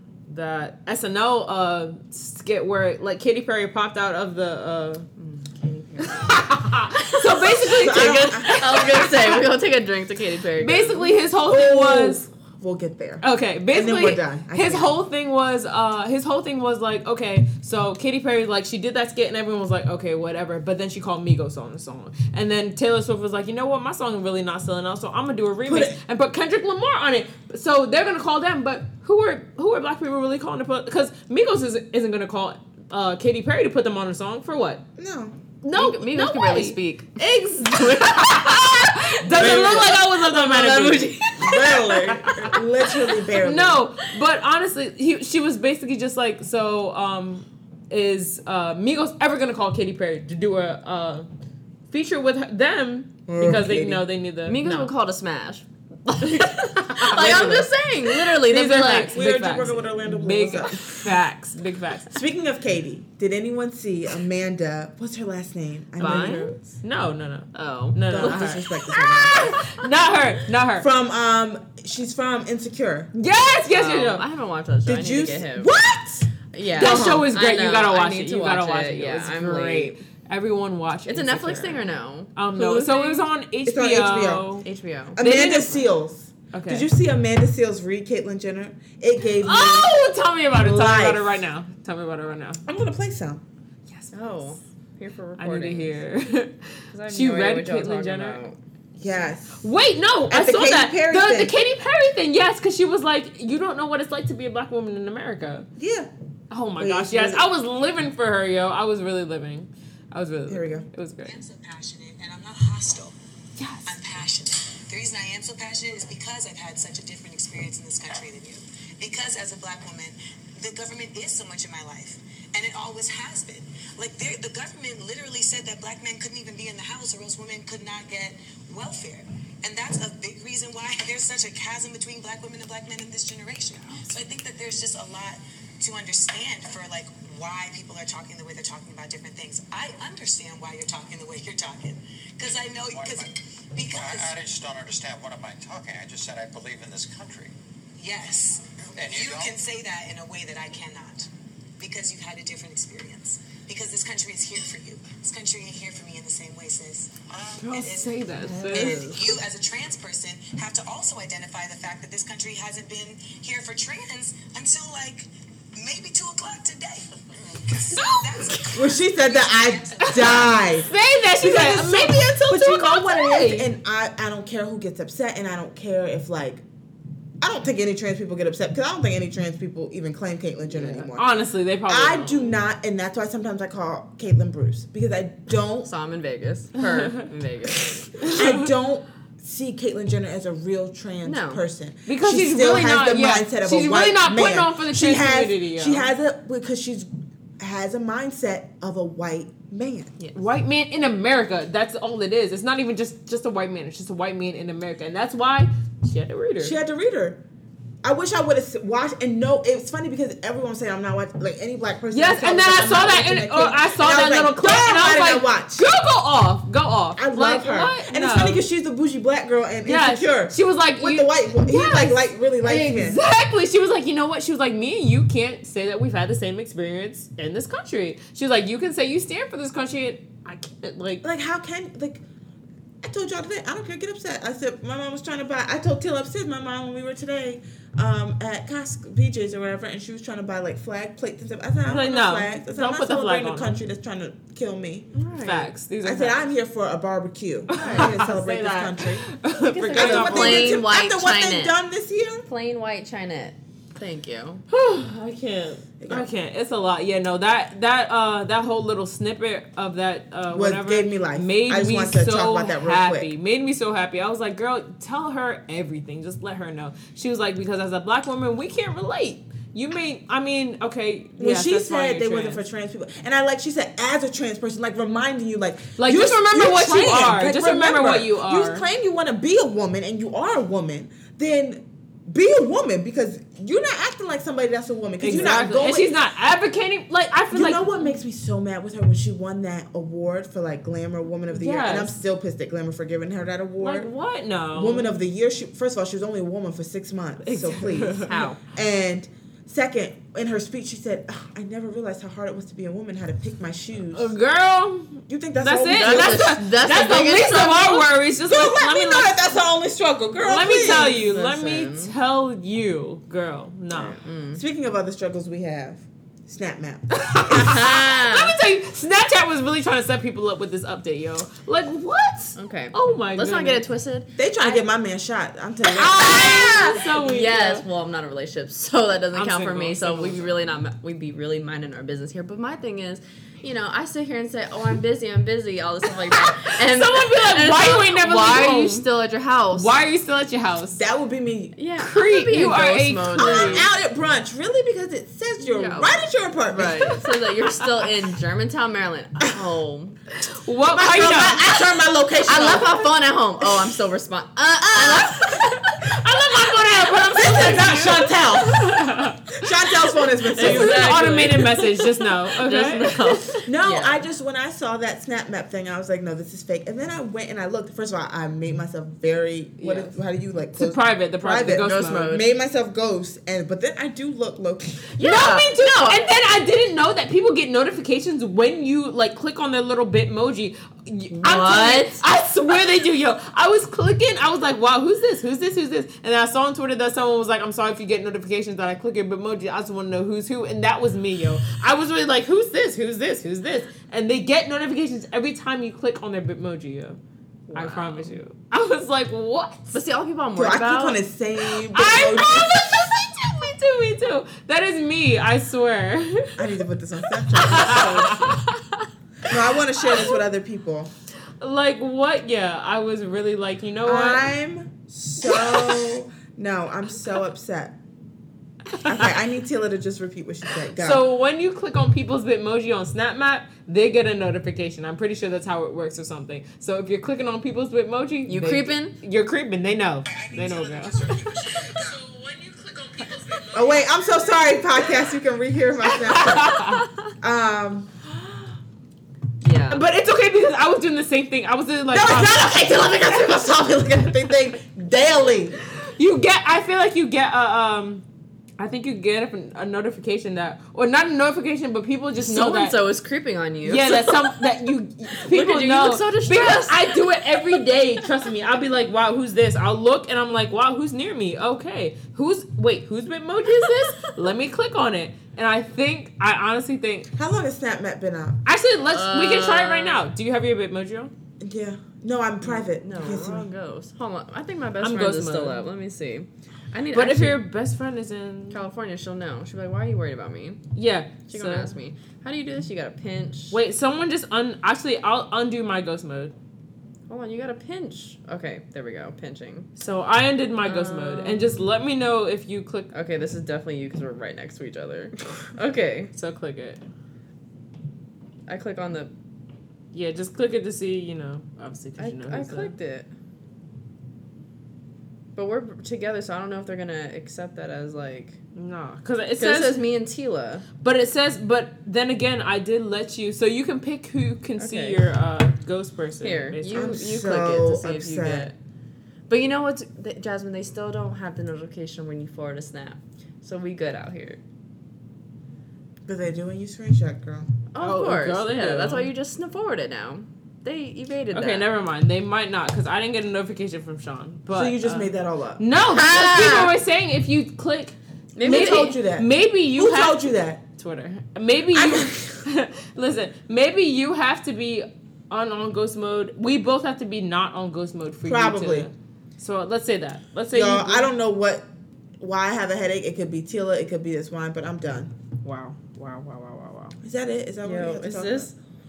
that SNL uh skit where like Katy Perry popped out of the uh so basically Mm, So I don't- I was gonna say we're gonna take a drink to Katy Perry. basically his whole thing Oh, was we'll get there. Okay, basically, we're done. I his can't. whole thing was uh, his whole thing was like, okay, so Katy Perry like she did that skit and everyone was like, okay, whatever. But then she called Migos on the song, and then Taylor Swift was like, you know what, my song is really not selling out, so I'm gonna do a remix Put it- and put Kendrick Lamar on it. So they're gonna call them, but who are who are black people really calling to put? Because Migos is, isn't gonna call uh, Katy Perry to put them on a song for what? No. No, Migos no can way. barely speak. Exactly. Doesn't look like I was a Dominican. Barely. Literally barely. No, but honestly, he she was basically just like, so um, is uh, Migos ever gonna call Katy Perry to do a uh, feature with her, them because they Mm, Katy. know they need the Migos no. would call it a smash. like I'm just saying, literally, they'd These be are like, facts. We Big are just facts. working with Orlando Bloom. big What's up? facts, big facts. Speaking of Katie, did anyone see Amanda? What's her last name? I know you know. Vines? No, no, no, oh, no, no, Don't not her, disrespect this woman. not her, not her. From um, she's from Insecure. yes, yes, yes, Um, yes. I haven't watched that show. I Did need you to get s- him. what? Yeah, That show is I great. know. you gotta I watch need it. to You gotta watch it. Yeah, it's I'm great. late. Everyone watch. It's a Insecure. Netflix thing or no? Um, no. Hulu So it thing? was on HBO. It's on HBO. Um, HBO. Amanda didn't- Seals. Okay. Did you see Amanda Seals read Caitlyn Jenner? It gave me. Oh, tell me about it. Tell me about it Life. right now. Tell me about it right now. I'm gonna play some. Yes. Oh, here for I recording. need to hear. 'Cause I have she no idea read what y'all Caitlyn talking Jenner? about. Yes. Wait, no, I At the saw Katy that Perry the, thing. the Katy Perry thing. Yes, because she was like, "You don't know what it's like to be a black woman in America." Yeah. Oh my Wait, gosh, yes, wait. I was living for her, yo. I was really living. I was really. Here we living. go. It was great. am so passionate and I'm not hostile. Yes. I'm passionate. The reason I am so passionate is because I've had such a different experience in this country than you. Because as a black woman, the government is so much in my life. And it always has been. Like there- the government literally said that black men couldn't even be in the house or else women could not get welfare. And that's a big reason why there's such a chasm between black women and black men in this generation. So I think that there's just a lot to understand for like why people are talking the way they're talking about different things. I understand why you're talking the way you're talking because I know because Because I, I just don't understand what am I talking. I just said I believe in this country. yes, And you you don't? can say that in a way that I cannot, because you've had a different experience. Because this country is here for you. This country ain't here for me in the same way, sis. Um, Don't It is- say that. And sis. you, as a trans person, have to also identify the fact that this country hasn't been here for trans until like maybe two o'clock today. So that's When she said that, I died. Say that she Because said it's maybe so- until but two you know o'clock what it is, today. and I, I don't care who gets upset, and I don't care if like, I don't think any trans people get upset because I don't think any trans people even claim Caitlyn Jenner anymore. Honestly, they probably. I don't. do not, and that's why sometimes I call Caitlyn Bruce because I don't, Saw him in Vegas. Her in Vegas. I don't see Caitlyn Jenner as a real trans No. person Because she's really not- yeah, she's really not putting on for the she trans has, community, She yeah. has a because she's has a mindset of a white man. White man in America. That's all it is. It's not even just just a white man. It's just a white man in America, and that's why she had to read her. She had to read her. I wish I would have watched and no. It's funny because everyone said I'm not watching like any black person. Yes, I and was then I like, saw "I'm not that, watching in, or I saw And was that like, little clip, "Girl, and I why was did like, watch. "Girl, go off, go off." I love Like, her, what? and it's No. funny because she's the bougie black girl and Yes. insecure. She was like, with you- the white, boy. he Yes. like like really like him. Exactly. She was like, you know what? She was like, me and you can't say that we've had the same experience in this country. She was like, you can say you stand for this country, and I can't. Like, Like how can like. I told y'all today, I don't care, get upset. I said, my mom was trying to buy, I told Till upstairs, my mom, when we were today um, at Costco, BJ's or whatever, and she was trying to buy like flag plates and stuff. I said, I don't Like, want no. no flags. I said, Don't I'm put not the flag celebrating a on. country that's trying to kill me. facts. These are I said, facts. I'm here for a barbecue. I'm here to celebrate this country. Forget After about what, they did Plain to, white after what China. they've done this year, Plain white Chinette. Thank you. I can't. I can't. It's a lot. Yeah, no, that that uh that whole little snippet of that uh Was- whatever gave me life. Made I just me wanted to so talk about that real happy. quick. Made me so happy. I was like, girl, tell her everything. Just let her know. She was like, because as a black woman, we can't relate. You may I mean, okay. when yes, she that's why said they you're wasn't for trans trans. people, and I like she said as a trans person, like reminding you, like Like, you're- just remember you're what you trans. are. Just remember what you are. You claim you want to be a woman and you are a woman, then be a woman because you're not acting like somebody that's a woman because Exactly. you're not going. and she's not advocating. Like I feel You like know what makes me so mad with her when she won that award for like Glamour Woman of the Year, and I'm Yes. still pissed at Glamour for giving her that award. Like what? No. Woman of the Year. She, first of all, she was only a woman for six months, so please. How? And second, in her speech, she said, "Ugh, "I never realized how hard it was to be a woman, how to pick my shoes." Girl, You think that's, Oh, that's all it. we do? That's, That's the, the- that's, that's the the biggest least of our trouble. worries. Just Girl, like, let, me know let- that that's the only struggle, girl. let me please. tell you. Let me Listen. Mm, tell you, girl. No. Speaking of other struggles we have, Snap Map. Let me tell you, Snapchat was really trying to set people up with this update, yo. Like what? Okay. Oh my god. Let's not get it twisted. they trying to get my man shot. I'm telling you. Ah! so weird. Yes, well, I'm not in a relationship, so that doesn't I'm count for single, me. So single, we'd be so- really not, we'd be really minding our business here. But my thing is, you know, I sit here and say, "Oh, I'm busy, I'm busy," all this stuff like that. And Someone be like, and "Why so you ain't never Why leave are home?" you still at your house? Why are you still at your house? That would be me. Yeah, I could Creep, be in you are ghost a mode. creep. I'm out at brunch, really, because it says you're No. right at your apartment. Right. So that you're still in Germantown, Maryland. Oh. What? Why you Girl, know? I, I turned my location. I left off. my phone at home. Oh, I'm still responding. Uh, I left. I love my phone This is not out, Chantel. Chantel's phone has been but I'm taken. so an Exactly. automated message. Just know. Okay. Just know. No, Yeah. I just when I saw that snap map thing, I was like, no, this is fake. And then I went and I looked. First of all, I made myself very what? Yeah. is- how do you like The private, the private, the Private. ghost, Ghost mode. mode. Made myself ghost, and but then I do look low. key. Yeah. No, me too. No. And then I didn't know that people get notifications when you like click on their little Bitmoji. Y- I'm telling you, What? I swear they do, yo. I was clicking. I was like, wow, who's this? Who's this? Who's this? And then I saw on Twitter that someone was like, I'm sorry if you get notifications that I click your Bitmoji. I just want to know who's who. And that was me, yo. I was really like, who's this? Who's this? Who's this? And they get notifications every time you click on their Bitmoji, yo. I promise you. I was like, what? But see, all the people I'm Bro, worried I click about. on the same. I bitmoji. promise. you, Me too. Me too. Me too. That is me. I swear. I need to put this on Snapchat. no, I want to share this with other people. like what? Yeah, I was really like, you know what? I'm so no, I'm so upset. Okay, I need Tila to just repeat what she said. Go. so when you click on people's Bitmoji on SnapMap, they get a notification. I'm pretty sure that's how it works or something. So if you're clicking on people's Bitmoji, You they- creeping? You're creeping. They know. They know, girl. Oh wait, I'm so sorry, podcast. You can rehear my Snapchat. um, yeah. But it's okay because I was doing the same thing. I was doing like No, it's um, not okay to look at yourself and look at the thing daily. you get. I feel like you get a um. I think you get a, a notification that, or not a notification, but people just know So and that. so is creeping on you. Yeah, that some that you people you, you know look so because distressed. I do it every day. Trust me, I'll be like, "Wow, who's this?" I'll look and I'm like, "Wow, who's near me?" Okay, who's wait, whose emoji is this? Let me click on it, and I think I honestly think How long has SnapMap been out? actually let's we can try it right now. Do you have your Bitmoji on? Yeah. No, I'm private. No, You can't see wrong me. ghost. Hold on. I think my best I'm friend ghost is still mode. up. Let me see. I need. But if actually, your best friend is in California, she'll know. She'll be like, "Why are you worried about me?" yeah, She's so- gonna ask me. How do you do this? You got to pinch. Wait, someone just un actually I'll undo my ghost mode. Hold on. You got to pinch. Okay, there we go. Pinching. So I ended my ghost mode and Um. just let me know if you click. Okay, this is definitely you because we're right next to each other. okay, So click it. I click on the. Yeah, just click it to see. You know, obviously I, because you know. I who's the- clicked it. But we're together, so I don't know if they're gonna accept that as like. No, because it 'Cause it says, says me and Tila. but it says, but then again, I did let you, so you can pick who can see Okay. your uh, ghost person. Here, you, basically. you I'm click it so to see if you upset. get. But you know what, Jasmine? They still don't have the notification when you forward a snap, so we good out here. But they're doing you screenshot, girl. Oh, Oh, of course, girl, they yeah. do. That's why you just sn- forward it now. They evaded okay, that. never mind. They might not, because I didn't get a notification from Sean. But so you just uh, made that all up. no. Because people were saying if you click, Maybe Who told you that? Maybe you Who have told you that? Twitter. Maybe you listen. Maybe you have to be on on ghost mode. We both have to be not on ghost mode for you Probably. to. So let's say that. Let's say Yo, you, I don't know what, why I have a headache. It could be Tila. It could be this wine. But I'm done. Wow! Wow! Wow! Wow! Wow! Wow! Is that it? Is that what we Yo, have to is talk this? about?